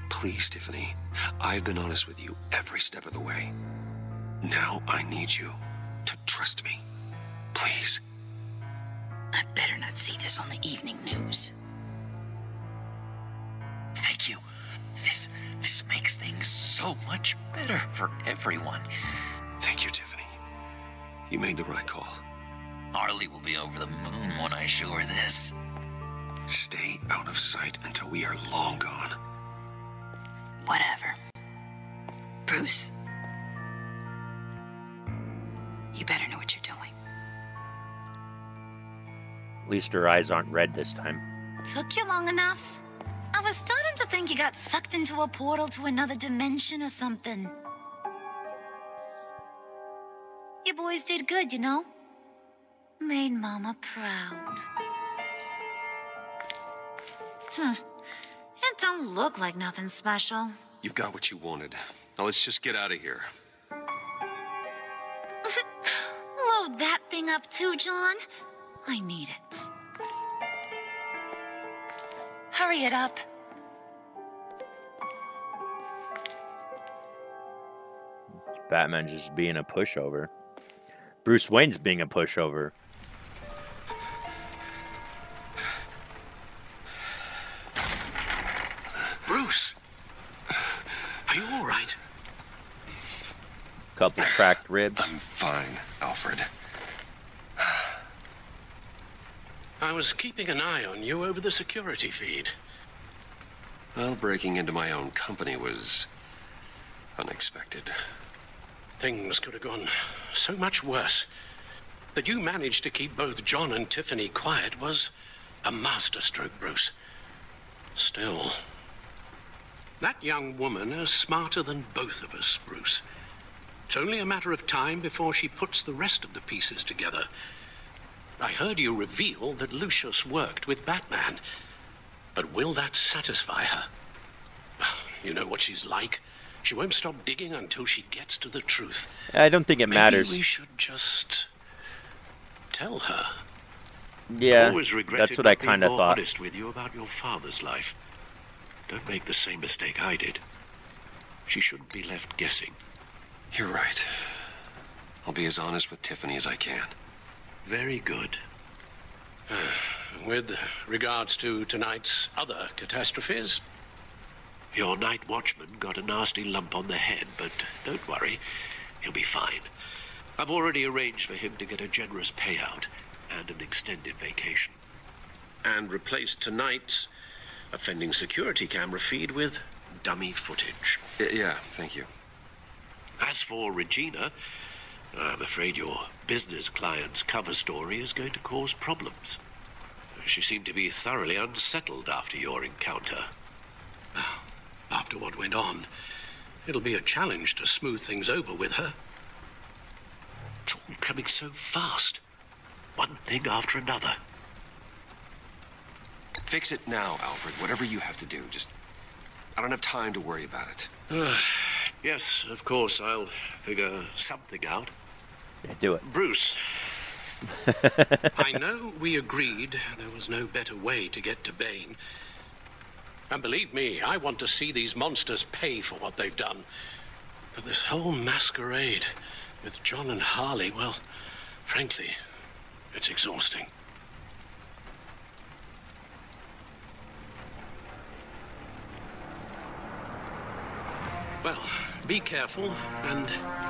Please, Tiffany. I've been honest with you every step of the way. Now I need you to trust me. Please. I better not see this on the evening news. This this makes things so much better for everyone. Thank you, Tiffany. You made the right call. Harley will be over the moon when I show her this. Stay out of sight until we are long gone. Whatever. Bruce. You better know what you're doing. At least her eyes aren't red this time. Took you long enough? Think you got sucked into a portal to another dimension or something. You boys did good, you know? Made Mama proud. Hmm. It don't look like nothing special. You've got what you wanted. Now let's just get out of here. Load that thing up too, John. I need it. Hurry it up. Batman just being a pushover. Bruce Wayne's being a pushover. Bruce! Are you all right? Couple cracked ribs. I'm fine, Alfred. I was keeping an eye on you over the security feed. Well, breaking into my own company was unexpected. Things could have gone so much worse. That you managed to keep both John and Tiffany quiet was a masterstroke, Bruce. Still, that young woman is smarter than both of us, Bruce. It's only a matter of time before she puts the rest of the pieces together. I heard you reveal that Lucius worked with Batman. But will that satisfy her? You know what she's like. She won't stop digging until she gets to the truth. I don't think it Maybe matters. we should just tell her. Yeah, that's what I not being kind of more thought. honest with you about your father's life. Don't make the same mistake I did. She shouldn't be left guessing. You're right. I'll be as honest with Tiffany as I can. Very good. With regards to tonight's other catastrophes, your night watchman got a nasty lump on the head, but don't worry, he'll be fine. I've already arranged for him to get a generous payout and an extended vacation. And replaced tonight's offending security camera feed with dummy footage. Y- yeah, thank you. As for Regina, I'm afraid your business client's cover story is going to cause problems. She seemed to be thoroughly unsettled after your encounter. Oh. Now, after what went on, it'll be a challenge to smooth things over with her. It's all coming so fast. One thing after another. Fix it now, Alfred. Whatever you have to do. Just. I don't have time to worry about it. Yes, of course, I'll figure something out. Yeah, do it. Bruce. I know we agreed there was no better way to get to Bane. And believe me, I want to see these monsters pay for what they've done. But this whole masquerade with John and Harley, well, frankly, it's exhausting. Well, be careful and